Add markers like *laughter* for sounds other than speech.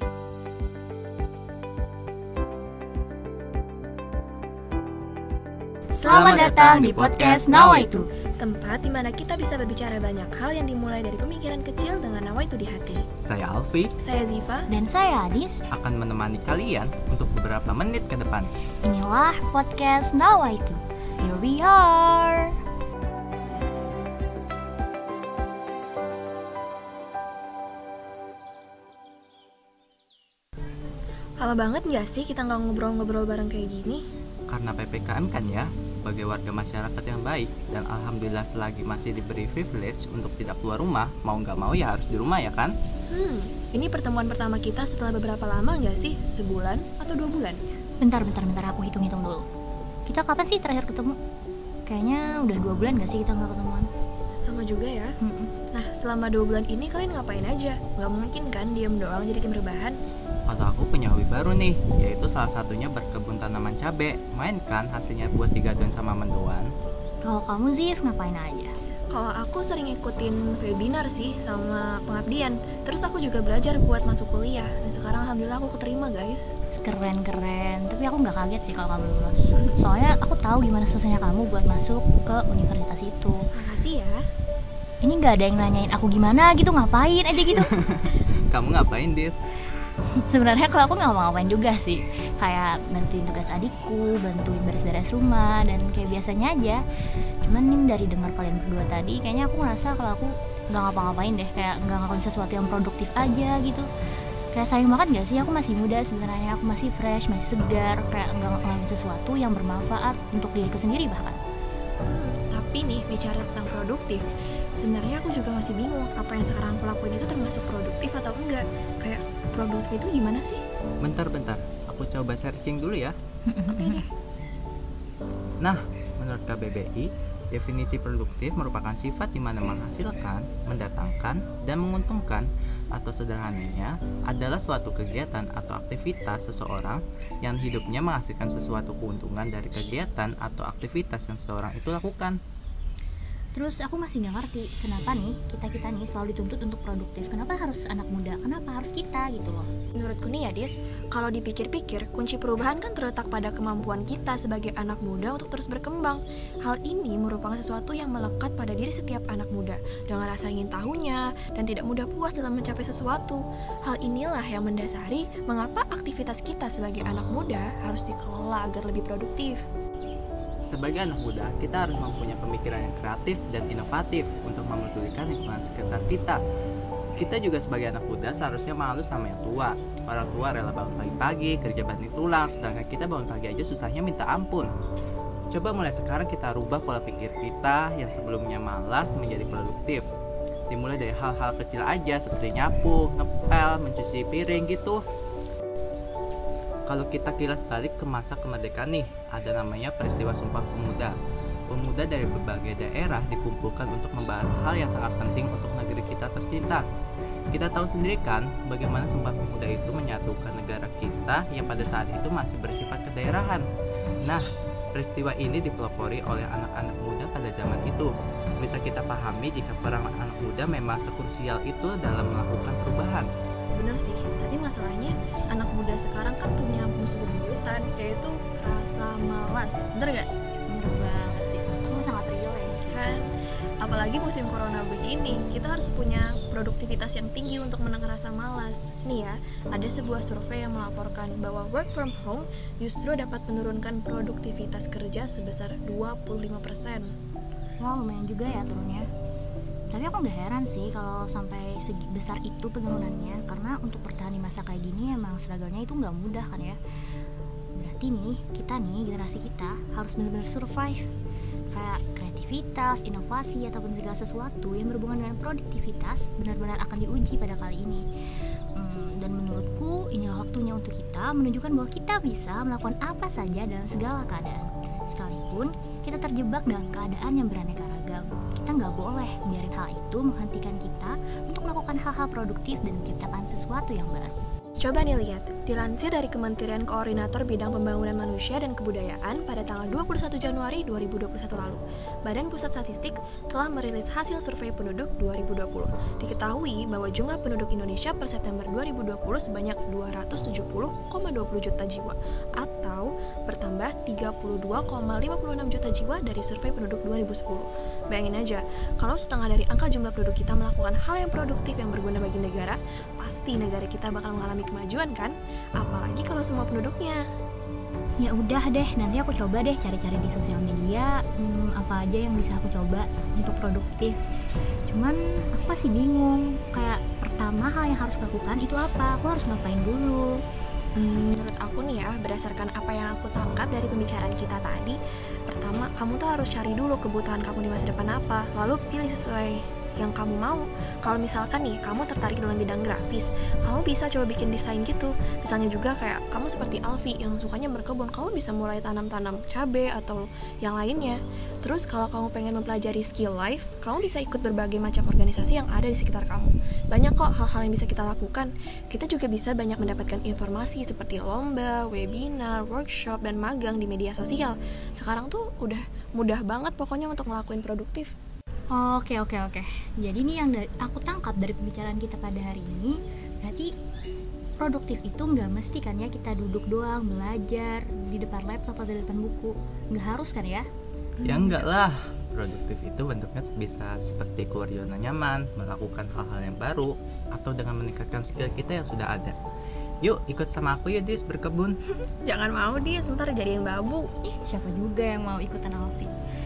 Selamat datang di podcast Nawaitu. Tempat di mana kita bisa berbicara banyak hal yang dimulai dari pemikiran kecil dengan nawaitu di hati. Saya Alfi Saya Ziva. Dan saya Adis. akan menemani kalian untuk beberapa menit ke depan. Inilah podcast Nawaitu. Here we are. Lama banget nggak sih kita nggak ngobrol-ngobrol bareng kayak gini? Karena PPKM kan ya, sebagai warga masyarakat yang baik dan alhamdulillah selagi masih diberi privilege untuk tidak keluar rumah, mau nggak mau ya harus di rumah ya kan? Hmm, ini pertemuan pertama kita setelah beberapa lama nggak sih? Sebulan atau dua bulan? Bentar, bentar, bentar. Aku hitung-hitung dulu. Kita kapan sih terakhir ketemu? Kayaknya udah dua bulan gak sih kita nggak ketemuan? Lama juga ya. Mm-mm. Nah, selama dua bulan ini kalian ngapain aja? Nggak mungkin kan diem doang jadi tim rebahan? Kalau aku punya hobi baru nih, yaitu salah satunya berkebun tanaman cabe. Main kan hasilnya buat digadoin sama mendoan. Kalau kamu Zif ngapain aja? Kalau aku sering ikutin webinar sih sama pengabdian. Terus aku juga belajar buat masuk kuliah. Dan sekarang alhamdulillah aku keterima guys. Keren keren. Tapi aku nggak kaget sih kalau kamu lulus. Soalnya aku tahu gimana susahnya kamu buat masuk ke universitas itu. Makasih ya. Ini nggak ada yang nanyain aku gimana gitu, ngapain aja gitu. *laughs* Kamu ngapain, Dis? *laughs* sebenarnya kalau aku nggak mau ngapain juga sih. Kayak bantuin tugas adikku bantuin beres-beres rumah dan kayak biasanya aja. Cuman nih dari dengar kalian berdua tadi kayaknya aku ngerasa kalau aku nggak ngapa-ngapain deh. Kayak nggak ngelakuin sesuatu yang produktif aja gitu. Kayak sayang banget gak sih? Aku masih muda sebenarnya. Aku masih fresh masih segar. Kayak nggak ngelakuin sesuatu yang bermanfaat untuk diriku sendiri bahkan. Tapi nih bicara tentang produktif, sebenarnya aku juga masih bingung apa yang sekarang aku lakuin itu termasuk produktif atau enggak. Kayak produktif itu gimana sih? Bentar-bentar, aku coba searching dulu ya. Oke deh. Nah, menurut KBBI, definisi produktif merupakan sifat di mana menghasilkan, mendatangkan, dan menguntungkan atau sederhananya adalah suatu kegiatan atau aktivitas seseorang yang hidupnya menghasilkan sesuatu keuntungan dari kegiatan atau aktivitas yang seseorang itu lakukan. Terus aku masih nggak ngerti kenapa nih kita kita nih selalu dituntut untuk produktif. Kenapa harus anak muda? Kenapa harus kita gitu loh? Menurutku nih ya Dis, kalau dipikir-pikir, kunci perubahan kan terletak pada kemampuan kita sebagai anak muda untuk terus berkembang. Hal ini merupakan sesuatu yang melekat pada diri setiap anak muda, dengan rasa ingin tahunya dan tidak mudah puas dalam mencapai sesuatu. Hal inilah yang mendasari mengapa aktivitas kita sebagai anak muda harus dikelola agar lebih produktif. Sebagai anak muda, kita harus mempunyai pemikiran yang kreatif dan inovatif untuk memedulikan lingkungan sekitar kita. Kita juga sebagai anak muda seharusnya malu sama yang tua. Orang tua rela bangun pagi-pagi, kerja banting tulang, sedangkan kita bangun pagi aja susahnya minta ampun. Coba mulai sekarang kita rubah pola pikir kita yang sebelumnya malas menjadi produktif. Dimulai dari hal-hal kecil aja seperti nyapu, ngepel, mencuci piring gitu. Kalau kita kilas balik ke masa kemerdekaan nih, ada namanya peristiwa Sumpah Pemuda. Pemuda dari berbagai daerah dikumpulkan untuk membahas hal yang sangat penting untuk negeri kita tercinta. Kita tahu sendiri kan bagaimana Sumpah Pemuda itu menyatukan negara kita yang pada saat itu masih bersifat kedaerahan. Nah, peristiwa ini dipelopori oleh anak-anak muda pada zaman itu. Bisa kita pahami jika peran anak muda memang sekrusial itu dalam melakukan perubahan. Bener sih, tapi masalahnya bebuyutan, yaitu rasa malas. Bener gak? Bener banget sih. Aku sangat relate sih. kan apalagi musim corona begini kita harus punya produktivitas yang tinggi untuk menekan rasa malas nih ya ada sebuah survei yang melaporkan bahwa work from home justru dapat menurunkan produktivitas kerja sebesar 25% Wah lumayan juga ya turunnya. Tapi aku nggak heran sih kalau sampai segi besar itu penurunannya karena untuk bertahan di masa kayak gini emang struggle-nya itu nggak mudah kan ya. Nih kita nih generasi kita harus benar-benar survive kayak kreativitas, inovasi ataupun segala sesuatu yang berhubungan dengan produktivitas benar-benar akan diuji pada kali ini. Hmm, dan menurutku inilah waktunya untuk kita menunjukkan bahwa kita bisa melakukan apa saja dalam segala keadaan. Sekalipun kita terjebak dalam keadaan yang beraneka ragam, kita nggak boleh biarin hal itu menghentikan kita untuk melakukan hal-hal produktif dan menciptakan sesuatu yang baru. Coba nih lihat, dilansir dari Kementerian Koordinator Bidang Pembangunan Manusia dan Kebudayaan pada tanggal 21 Januari 2021 lalu, Badan Pusat Statistik telah merilis hasil survei penduduk 2020. Diketahui bahwa jumlah penduduk Indonesia per September 2020 sebanyak 270,20 juta jiwa atau bertambah 32,56 juta jiwa dari survei penduduk 2010. Bayangin aja, kalau setengah dari angka jumlah penduduk kita melakukan hal yang produktif yang berguna bagi negara, pasti negara kita bakal mengalami kemajuan kan? Apalagi kalau semua penduduknya. Ya udah deh, nanti aku coba deh cari-cari di sosial media hmm, apa aja yang bisa aku coba untuk produktif. Cuman aku masih bingung, kayak pertama hal yang harus lakukan itu apa? Aku harus ngapain dulu? Hmm, menurut aku nih ya, berdasarkan apa yang aku tangkap dari pembicaraan kita tadi, pertama kamu tuh harus cari dulu kebutuhan kamu di masa depan apa, lalu pilih sesuai yang kamu mau. Kalau misalkan nih kamu tertarik dalam bidang grafis, kamu bisa coba bikin desain gitu. Misalnya juga kayak kamu seperti Alfi yang sukanya berkebun, kamu bisa mulai tanam-tanam cabai atau yang lainnya. Terus kalau kamu pengen mempelajari skill life, kamu bisa ikut berbagai macam organisasi yang ada di sekitar kamu. Banyak kok hal-hal yang bisa kita lakukan. Kita juga bisa banyak mendapatkan informasi seperti lomba, webinar, workshop, dan magang di media sosial. Sekarang tuh udah mudah banget pokoknya untuk ngelakuin produktif. Oke oke oke. Jadi ini yang dari, aku tangkap dari pembicaraan kita pada hari ini, berarti produktif itu nggak mesti kan ya kita duduk doang belajar di depan laptop atau di depan buku, nggak harus kan ya? Ya enggak lah, produktif itu bentuknya bisa seperti keluar zona nyaman, melakukan hal-hal yang baru, atau dengan meningkatkan skill kita yang sudah ada. Yuk ikut sama aku ya Dis berkebun *laughs* Jangan mau dia sebentar jadiin babu. Ih siapa juga yang mau ikutan Alfi?